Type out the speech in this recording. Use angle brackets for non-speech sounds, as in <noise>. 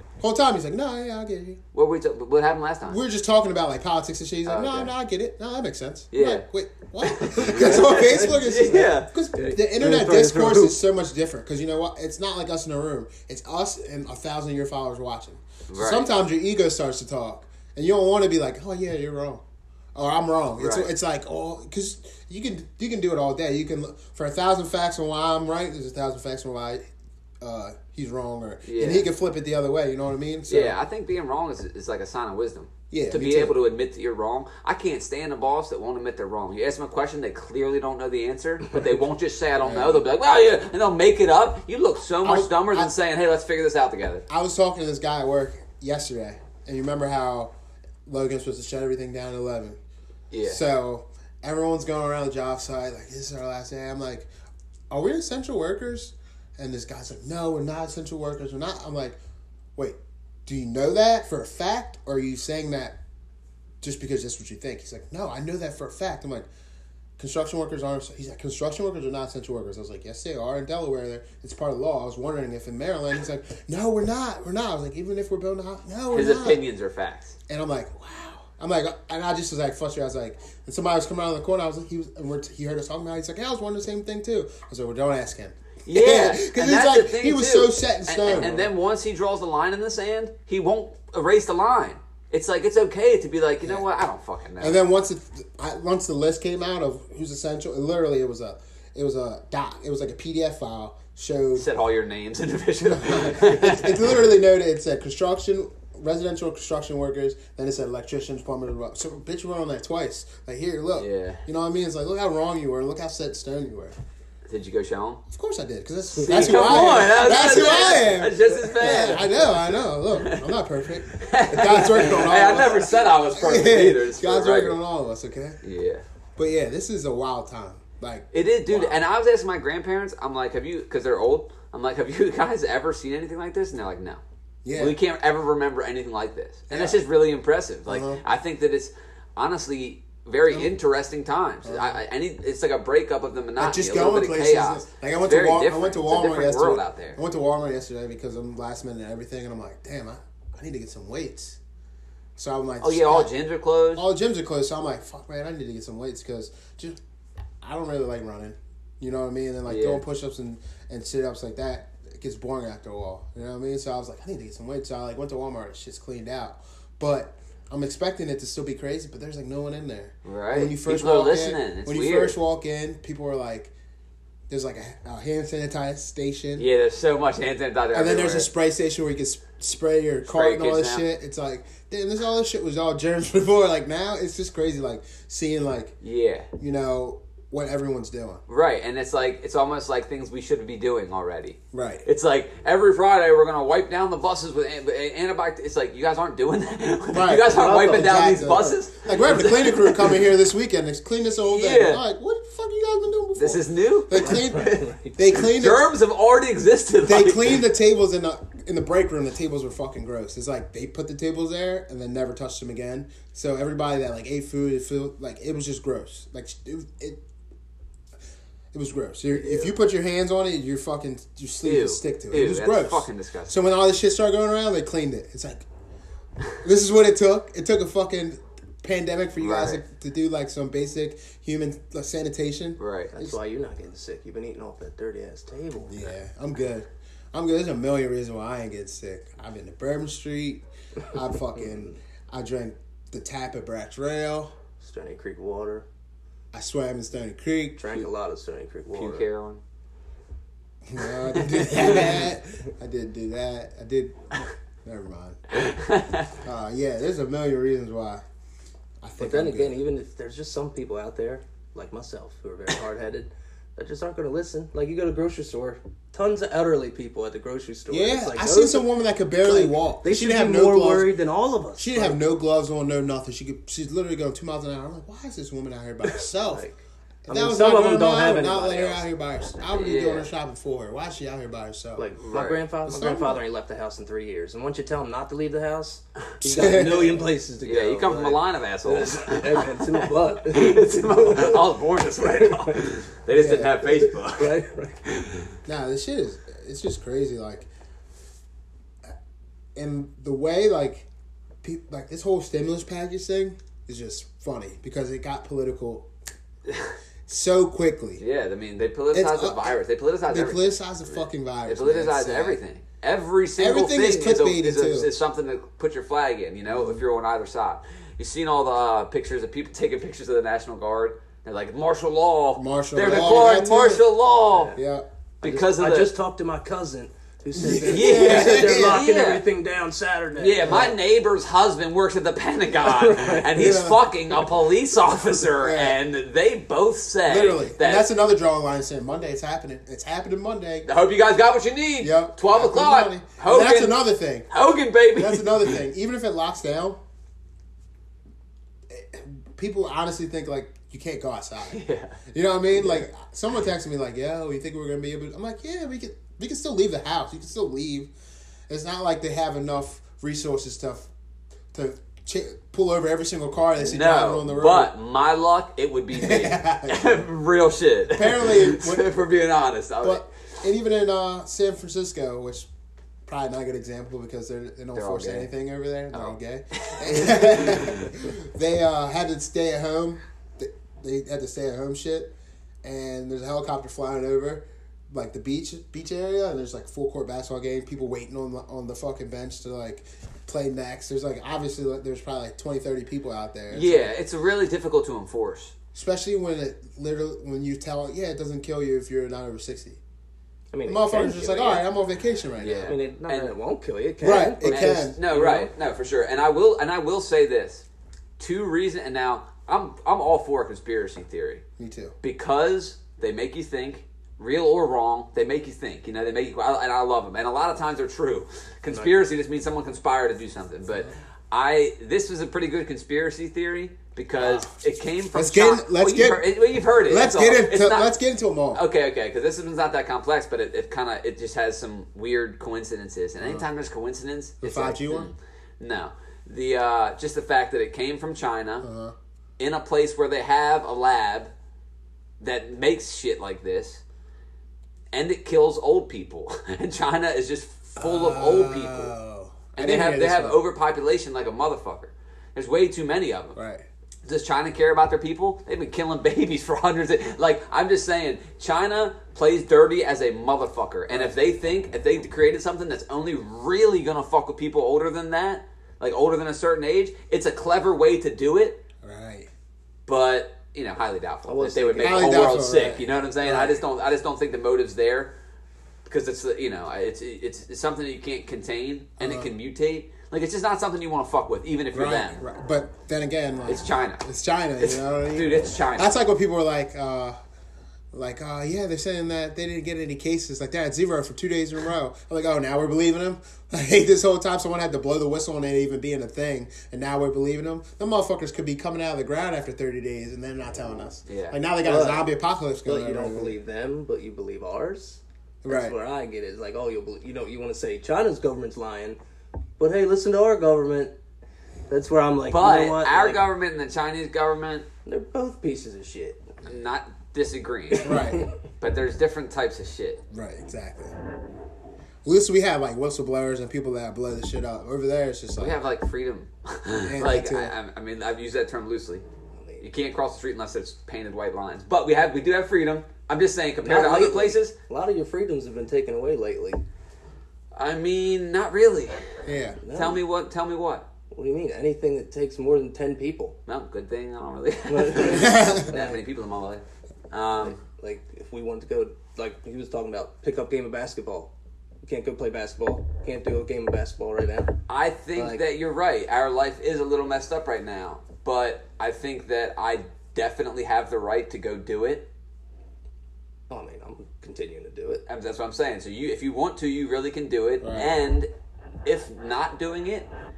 whole time he's like, no, yeah, I get you. What we ta- what happened last time? We were just talking about like politics and shit. He's like, Oh, no, okay. no, I get it. No, that makes sense. I'm Yeah. Like, Wait, <laughs> what? <laughs> Because on Facebook, it's Yeah. Because Yeah. the internet Throw it through a discourse hoop. is so much different. Because you know what? It's not like us in a room. It's us and a thousand of your followers watching. So Right. sometimes your ego starts to talk, and you don't want to be like, oh yeah, you're wrong. Or I'm wrong. It's, Right. it's like oh, because you can you can do it all day. You can look for a thousand facts on why I'm right. There's a thousand facts on why uh, he's wrong, or Yeah. and he can flip it the other way. You know what I mean? So, yeah, I think being wrong is, is like a sign of wisdom. Yeah, to me be too. able to admit that you're wrong. I can't stand a boss that won't admit they're wrong. You ask them a question, they clearly don't know the answer, but they won't just say I <laughs> don't know. They'll be like, well, yeah, and they'll make it up. You look so much was- dumber I- than saying, hey, let's figure this out together. I was talking to this guy at work yesterday, and you remember how Logan's supposed to shut everything down at eleven. Yeah. So everyone's going around the job site like this is our last day. I'm like, are we essential workers? And this guy's like, no, we're not essential workers. We're not. I'm like, wait, do you know that for a fact, or are you saying that just because that's what you think? He's like, no, I know that for a fact. I'm like. Construction workers aren't. He's like, construction workers are not essential workers. I was like, yes, they are in Delaware. They're, it's part of the law. I was wondering if in Maryland. He's like, no, we're not. We're not. I was like, even if we're building a house, no, we're His not. opinions are facts. And I'm like, wow. I'm like, and I just was like frustrated. I was like, and somebody was coming around the corner. I was like, he was, and we're, he heard us talking about. it. He's like, yeah, I was wondering the same thing too. I was like, well, don't ask him. <laughs> Yeah, because and it's that's like the thing, he was too. so set in And- stone. And, and then once he draws the line in the sand, he won't erase the line. It's like it's okay to be like, you know what? I don't fucking know. And then once it, I, once the list came out of who's essential, and literally it was a, it was a doc. It was like a PDF file <laughs> showed. Said all your names <laughs> individually. it, it literally noted it said construction, residential construction workers. Then it said electricians, plumbers. blah- So bitch, you went on there twice. Like here, look. Yeah. You know what I mean? It's like look how wrong you were. Look how set in stone you were. Did you go show him? Of course I did, because that's, that's who Come I on, am. that's- That's who I that's- am. that's just as bad. Yeah, I know, I know. Look, I'm not <laughs> perfect. God's working on all Hey, I of us. never said I was perfect <laughs> Yeah, either. It's for God's the working on record. all of us, okay? Yeah. But yeah, this is a wild time. Like, It is, dude. And I was asking my grandparents, I'm like, have you, because they're old, I'm like, have you <laughs> guys ever seen anything like this? And they're like, no. Yeah. We can't ever remember anything like this. And that's Yeah. just really impressive. Like, Uh-huh. I think that it's honestly very interesting times. I, I, any, it's like a breakup of the monotony, Uh-huh. just a little going bit of places. chaos. Like I It's went to very Wal- I different. went to It's a Walmart different yesterday. world out there. I went to Walmart yesterday because I'm last minute and everything, and I'm like, damn, I, I need to get some weights. So I'm like, Oh yeah, all I- gyms are closed. all gyms are closed. So I'm like, fuck, man, I need to get some weights because just I don't really like running. You know what I mean? And like Yeah. doing push ups and, and sit ups like that, it gets boring after a while. You know what I mean? So I was like, I need to get some weights. So I like went to Walmart. Shit's cleaned out, but. I'm expecting it to still be crazy, but there's like no one in there. Right. When you first People are walk listening. in, It's when you weird. first walk in, people are like, "There's like a, a hand sanitizer station." Yeah, there's so much hand sanitizer. And then there's a spray station where you can sp- spray your cart and all kids this now. shit. It's like, damn, this all this shit was all germs <laughs> before. Like now, it's just crazy. Like seeing like yeah, you know what everyone's doing. right. And it's like it's almost like things we should be doing already. Right. It's like every Friday we're gonna wipe down the buses with an- antibiotic. It's like you guys aren't doing that. <laughs> Right. You guys aren't Well, wiping down these Exactly. buses. Like we're having the cleaning crew coming here this weekend and clean this whole thing. <laughs> Yeah. I'm like, what the fuck you guys been doing before? This is new. <laughs> they clean. They clean. The, Germs have already existed. they like- cleaned the tables in the in the break room. The tables were fucking gross. It's like they put the tables there and then never touched them again. So everybody that like ate food, it felt like it was just gross. Like it, it It was gross. You're, If you put your hands on it, your fucking your sleeve Ew. would stick to it. Ew, it was that's gross. fucking disgusting. So when all this shit started going around, they cleaned it. It's like this is what it took. It took a fucking pandemic for you guys to, Right. to do like some basic human like, sanitation. Right. That's why you're not getting sick. You've been eating off that dirty ass table. Yeah, I'm good. I'm good. There's a million reasons why I ain't getting sick. I've been to Bourbon Street. <laughs> I fucking I drank the tap at Brax Rail. Stony Creek water. I swam in Stony Creek. <laughs> Drank a lot of Stony Creek You water. care on? You know, I did do that. I did do that. I did. Never <laughs> mind. Uh, yeah, there's a million reasons why. I think. But then I'm again, good. even if there's just some people out there, like myself, who are very hard headed, that just aren't going to listen. Like you go to grocery store, tons of elderly people at the grocery store. yeah, It's like I those- seen some woman that could barely like, walk. They she should didn't have have be no more gloves. worried than all of us. She didn't have no gloves on, no nothing. She could. She's literally going two miles an hour. I'm like, why is this woman out here <laughs> by herself? Like, If I that mean, was some my of them grandma, don't have I would not let anybody her else. out here by herself. I would be Yeah. doing her shopping for her. Why is she out here by herself? Like my Right. grandfather, my Some- grandfather ain't left the house in three years, and once you tell him not to leave the <laughs> house, he's got a million places to go. Yeah, you come from a like- line of <laughs> <laughs> assholes. <laughs> Hey, man, it's in the blood. <laughs> It's in my- I was born this <laughs> way. They just didn't have Facebook. <laughs> right, right. Nah, this shit is it's just crazy. Like, and the way like, peop like this whole stimulus package thing is just funny because it got <laughs> political so quickly. Yeah, I mean, they politicize It's- uh, the virus. They politicize They everything. politicized the fucking They virus. man. It's politicize sad. everything. Every single Everything thing is is, a, clickbaited, is, a, too. is something to put your flag in. You know, if you're on either side, you've seen all the uh, pictures of people taking pictures of the National Guard. They're like martial law. Martial They're law, declaring that too. martial law Yeah. because I of the. just talked to my cousin <laughs> who said they're, Yeah. who said they're Yeah. locking Yeah. everything down Saturday. yeah, my neighbor's husband works at the <laughs> <laughs> Pentagon, and he's Yeah. fucking a <laughs> police officer, Yeah. and they both say Literally, that and that's another drawing line saying Monday. It's happening. It's happening Monday. I hope you guys got what you need. Yep. 12 Happening o'clock. Monday. And Hogan, That's another thing. Hogan, baby. <laughs> That's another thing. Even if it locks down, eh, people honestly think like you can't go outside. <laughs> Yeah. You know what I mean? Like someone texted me like, "Yo, you think we're gonna be able?" to-" I'm like, "Yeah, we could. We can still leave the house. You can still leave. It's not like they have enough resources stuff to ch- pull over every single car they see <laughs> driving No, on the road." but my luck, it would <laughs> be me. <laughs> Real shit. Apparently, <laughs> when- if we're being honest, I But and even in uh, San Francisco, which probably not a good example because they're, they don't all force gay. Oh. anything over there. They're <laughs> all gay. they uh, had to stay at home. They, they had to stay at home shit. And there's a helicopter flying over, like the beach beach area. And there's like full court basketball game. People waiting on the, on the fucking bench to like play next. There's like obviously like, there's probably like 20, 30 people out there. yeah, it's really difficult to enforce. Especially when it literally when you tell yeah it doesn't kill you if you're not over sixty. I The mean, it motherfucker's can just kill like you. all right, I'm on vacation right now. Yeah, I mean, it, not And- that it won't kill you. It can. Right, but it it's- can. No, you right, no, for sure. And I will, and I will say this: two reason. And now I'm, I'm all for a conspiracy theory Me too. because they make you think real or wrong. They make you think. You know, they make you, I- and I love them. And a lot of times they're true. Conspiracy just means someone conspired to do something. But I, this was a pretty good conspiracy theory because it came from. Let's get in- Chi- let's well, you've get- heard, it- well, you've heard it. Let's that's get all. It's into not- let's get into them all. Okay, okay, because this one's not that complex, but it, it kind of it just has some weird coincidences. Uh-huh. And anytime there's coincidence, the 5G one? No, the uh, just the fact that it came from China Uh-huh. in a place where they have a lab that makes shit like this, and it kills old people. <laughs> and China is just full of old people, Oh, I and they didn't have hear they this have one. overpopulation like a motherfucker. There's way too many of them. right. Does China care about their people? They've been killing <laughs> babies for hundreds. Of, like I'm just saying, China plays dirty as a motherfucker. And if they think if they created something that's only really gonna fuck with people older than that, like older than a certain age, it's a clever way to do it. Right. But you know, highly doubtful. was If they would make the Highly whole world doubtful, sick, right. you know what I'm saying? I Right. just don't. I just don't think the motive's there because it's you know it's it's, it's something that you can't contain and it can mutate. Like it's just not something you want to fuck with, even if you're Uh-huh. Right. them. right. But then again, like, It's China. It's China. It's- you know what I mean? dude, it's China. That's like what people were like, uh, like, oh yeah, they're saying that they didn't get any cases. Like, they had zero for two days in a row. I'm like, oh, now we're believing them. <laughs> I hate this whole time someone had to blow the whistle on it even being a thing, and now we're believing them. Them motherfuckers could be coming out of the ground after 30 days, and they're not telling us. Yeah. Like now they got a But- zombie apocalypse going. But on you right don't now. believe them, but you believe ours. That's Right. where I get it. It's like, oh, you'll believe, you know, you want to say China's government's lying, but hey, listen to our government. That's where I'm like, But you know what? our Like, government and the Chinese government they're both pieces of shit. not disagreeing, <laughs> Right. but there's different types of shit. Right, exactly. At least we have like whistleblowers and people that blow the shit up. Over there, it's just like We have like freedom. <laughs> that like too. I, I'm- I mean, I've used that term loosely. You can't cross the street unless it's painted white lines. But we have, we do have freedom. I'm just saying, compared to Not other lately. places, A lot of your freedoms have been taken away lately. I mean, not really. yeah. Tell me what. Tell me what. What do you mean? Anything that takes more than ten people? No, good thing I don't really. <laughs> But- that many people in my life. Um, like if we want to go like he was talking about pick up game of basketball you can't go play basketball can't do a game of basketball right now I think Like- that you're right. Our life is a little messed up right now, but I think that I definitely have the right to go do it. i mean Oh, i'm continuing to do it And That's what I'm saying. So you, if you want to, you really can do it. Right. And if not doing it